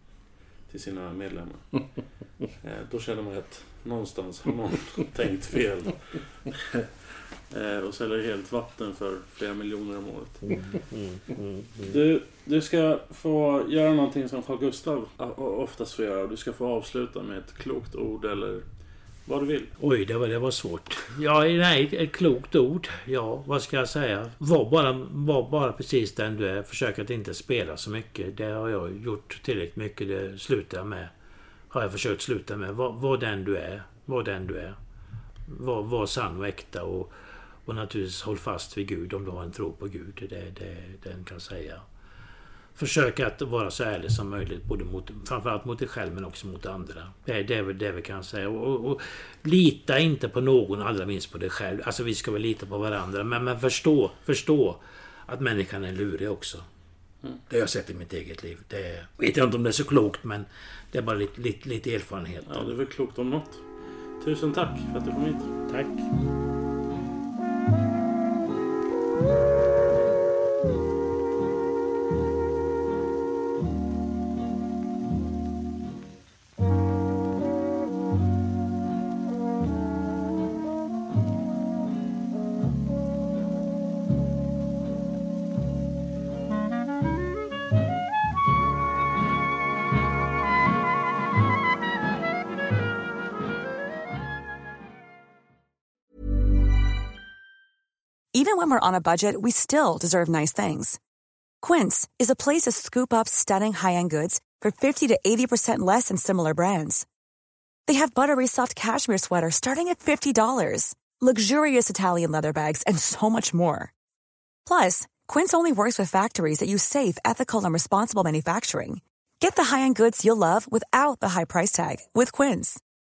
till sina medlemmar. Eh, då känner man att någonstans har någon tänkt fel. Eh, och säljer helt vatten för flera miljoner om året. Mm, mm, mm, du, du ska få göra någonting som Carl Gustav oftast får göra. Du ska få avsluta med ett klokt ord eller vad du vill. Oj, det var, det var svårt. Ja, nej, ett klokt ord. Ja, vad ska jag säga? Var bara, var bara precis den du är. Försök att inte spela så mycket. Det har jag gjort tillräckligt mycket. Det slutar jag med. Har jag försökt sluta med. Var, var den du är. Var den du är. Var, var sann och äkta och, och naturligtvis håll fast vid Gud om du har en tro på Gud. Det är det, det den kan säga försöka att vara så ärlig som möjligt. Både mot, framförallt mot dig själv men också mot andra. Det är det, det vi kan säga. Och, och, och, lita inte på någon, allra minst på dig själv. Alltså vi ska väl lita på varandra. Men, men förstå, förstå att människan är lurig också. Mm. Det har jag sett i mitt eget liv. Det vet jag inte om det är så klokt men det är bara lite, lite, lite erfarenhet. Ja, det är väl klokt om något. Tusen tack för att du kom hit. Tack. When we're on a budget, we still deserve nice things. Quince is a place to scoop up stunning high-end goods for 50 to 80% less than similar brands. They have buttery soft cashmere sweaters starting at $50, luxurious Italian leather bags, and so much more. Plus, Quince only works with factories that use safe, ethical, and responsible manufacturing. Get the high-end goods you'll love without the high price tag with Quince.